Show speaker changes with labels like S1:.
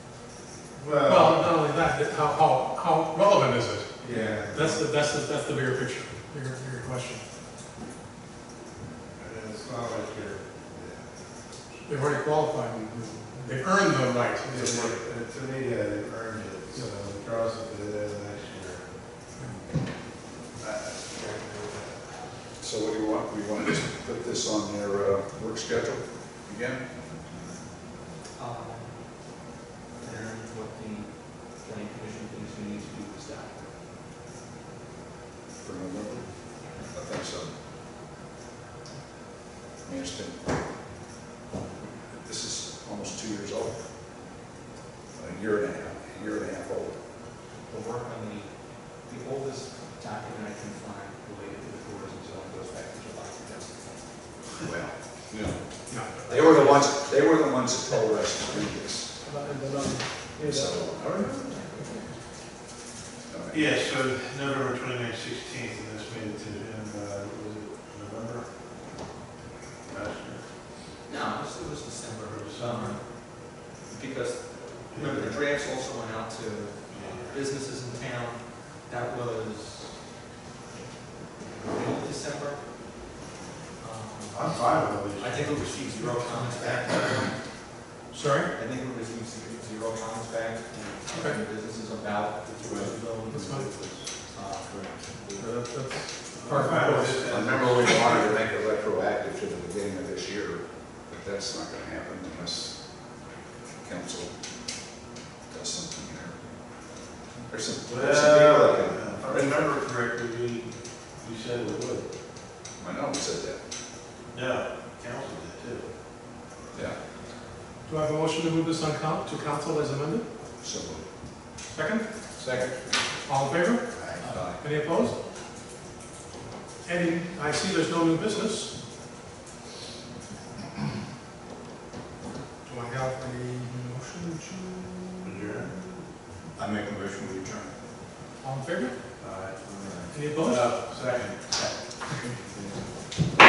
S1: that?
S2: Well, uh,
S3: Well, not only that, it- how, how, how relevant is it?
S2: yeah.
S3: That's the, that's the, that's the bigger picture, bigger, bigger question.
S2: It's not like you're, yeah.
S3: They've already qualified, they've earned the right.
S2: Yeah,
S3: It's like-
S2: they- uh, To me, yeah, they earned it, so the cross will be there next year. I- I can't do that.
S4: So what do you want, we want to put this on their uh, work schedule again?
S1: Um, And what the planning commission thinks we need to do with that.
S4: For November? I think so. I mean, it's been, this is almost two years old. A year and a half, a year and a half old.
S1: The work on the, the oldest document I can find related to the tourism zone goes back to July 2010.
S4: Well, you know,
S3: No.
S4: they were the ones, they were the ones that told us to do this.
S3: It's-
S4: So, all right. All right.
S2: Yeah, so November twenty-nine sixteen, and this made it to, in, uh, was it November? Last year.
S1: No, it was, it was December.
S2: Or December.
S1: Because, remember, the drafts also went out to businesses in town. That was middle of December. Um,
S2: I'm fine with all these.
S1: I think we received zero comments back.
S3: Sorry?
S1: I think we received ze- zero comments back
S3: Okay.
S1: from the businesses about the tourism zone.
S3: That's fine.
S1: Uh,
S3: Uh, That's, that's
S2: I'm
S3: part of
S2: fine
S3: the
S2: with
S3: course.
S2: it.
S4: I remember we wanted to make it retroactive to the beginning of this year, but that's not gonna happen unless council does something there. There's some, there's some people that
S2: Well, if I remember correctly, you, you said it would.
S4: can- I know we said that,
S2: No, council did too.
S4: yeah,
S3: Do I have a motion to move this on coun, to council as amended?
S4: so.
S3: Second?
S4: Second.
S3: All in favor?
S4: Aye.
S3: Any opposed? Any, I see there's no new business. Do I have a motion to?
S2: Adjourn.
S1: I make a motion to adjourn.
S3: All in favor?
S2: Aye.
S3: Any opposed?
S2: Uh, Second.